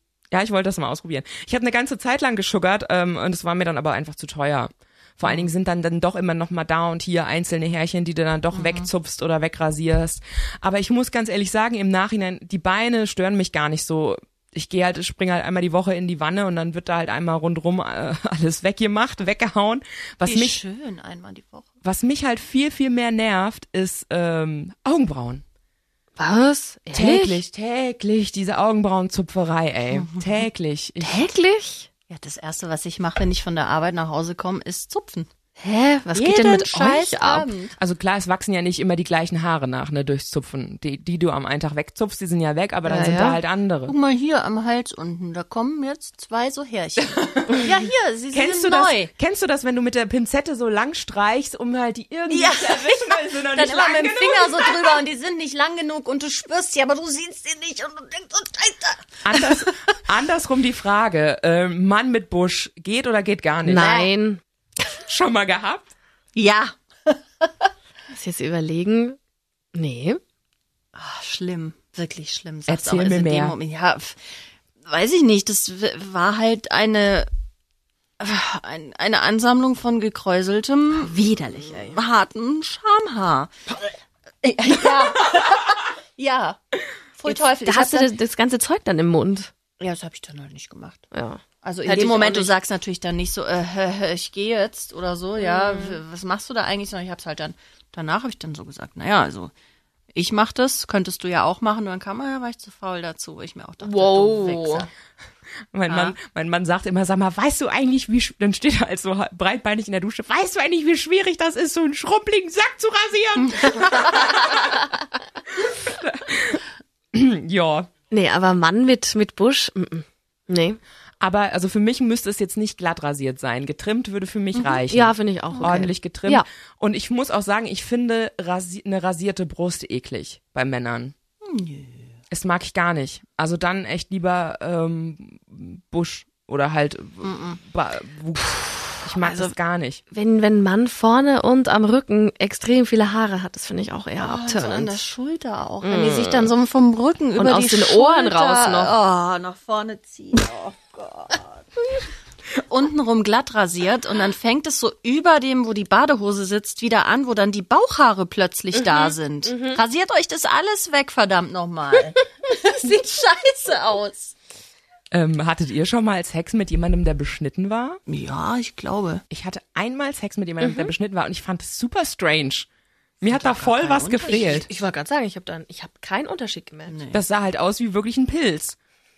Ja, ich wollte das mal ausprobieren. Ich habe eine ganze Zeit lang geschuggert ähm, und es war mir dann aber einfach zu teuer. Vor allen Dingen sind dann, dann doch immer noch mal da und hier einzelne Härchen, die du dann doch wegzupfst oder wegrasierst. Aber ich muss ganz ehrlich sagen, im Nachhinein, die Beine stören mich gar nicht so. Ich gehe halt, springe halt einmal die Woche in die Wanne und dann wird da halt einmal rundrum äh, alles weggemacht, weggehauen. Was Wie mich schön einmal die Woche. was mich halt viel, viel mehr nervt, ist ähm, Augenbrauen. Was? Ehrlich? Täglich, täglich diese Augenbrauenzupferei, ey. Täglich. Ich, Täglich? Ja, das erste, was ich mache, wenn ich von der Arbeit nach Hause komme, ist zupfen. Hä? Was geht denn Jeden mit scheiß euch ab? Abend. also klar, es wachsen ja nicht immer die gleichen Haare nach, ne, durchs Zupfen. Die, die du am einen Tag wegzupfst, die sind ja weg, aber dann Ja, sind ja. da halt andere. Guck mal hier am Hals unten, da kommen jetzt zwei so Härchen. ja, hier, sie Kennst du sind das? neu. Kennst du das, wenn du mit der Pinzette so lang streichst, um halt die irgendwie Ja. zu erwischen, weil sie noch Dann nicht immer lang mit dem genug Finger so drüber und die sind nicht lang genug und du spürst sie, aber du siehst sie nicht und du denkst, oh Scheiße. Anders, andersrum die Frage, äh, Mann mit Busch, geht oder geht gar nicht? Nein. Schon mal gehabt? Ja. Muss jetzt überlegen. Nee. Ach, schlimm, wirklich schlimm. Sag's, Erzähl aber mir in mehr. Dem Moment, ja, f- weiß ich nicht, das w- war halt eine ein, eine Ansammlung von gekräuseltem, Widerlich, ey. harten Schamhaar. Ja. ja. Voll Teufel. Da ich hast du hab das, das ganze Zeug dann im Mund. Ja, das habe ich dann halt nicht gemacht. Ja. Also in Hätte dem ich auch Moment, du nicht. sagst natürlich dann nicht so, äh, ich gehe jetzt oder so, ja, w- was machst du da eigentlich? Sondern ich hab's halt dann, danach habe ich dann so gesagt, naja, also ich mach das, könntest du ja auch machen. Und dann kam, ah, war ich zu faul dazu, wo ich mir auch dachte, Wow. du Wichser. Mein, Mann, mein Mann sagt immer, sag mal, weißt du eigentlich, wie, sch- dann steht er halt so ha- breitbeinig in der Dusche, weißt du eigentlich, wie schwierig das ist, so einen schrumpeligen Sack zu rasieren? ja. Nee, aber Mann mit, mit Busch? Mm -mm. Nee. Aber also für mich müsste es jetzt nicht glatt rasiert sein. Getrimmt würde für mich reichen. Mhm. Ja, finde ich auch. Okay. Ordentlich getrimmt. Ja. Und ich muss auch sagen, ich finde rasi eine rasierte Brust eklig bei Männern. Hm, Nö. Es mag ich gar nicht. Also dann echt lieber ähm, Busch oder halt Ba- Wuchs. Ich mag Also das gar nicht. Wenn, wenn ein Mann vorne und am Rücken extrem viele Haare hat, das finde ich auch eher Und so an der abtönend. Schulter auch, wenn die sich dann so vom Rücken über Mm. aus die den Schulter, Ohren raus noch. Oh, nach vorne ziehen. Oh Gott. Untenrum glatt rasiert und dann fängt es so über dem, wo die Badehose sitzt, wieder an, wo dann die Bauchhaare Mhm, plötzlich da sind. Rasiert euch das alles weg, verdammt nochmal. das sieht scheiße aus. Ähm, hattet ihr schon mal Sex mit jemandem, der beschnitten war? Ja, ich glaube. Ich hatte einmal Sex mit jemandem, der Mhm. beschnitten war und ich fand es super strange. Mir hat da voll was gefehlt. Ich wollte gerade sagen, ich habe dann, ich habe keinen Unterschied gemerkt. Das sah halt aus wie wirklich ein Pilz.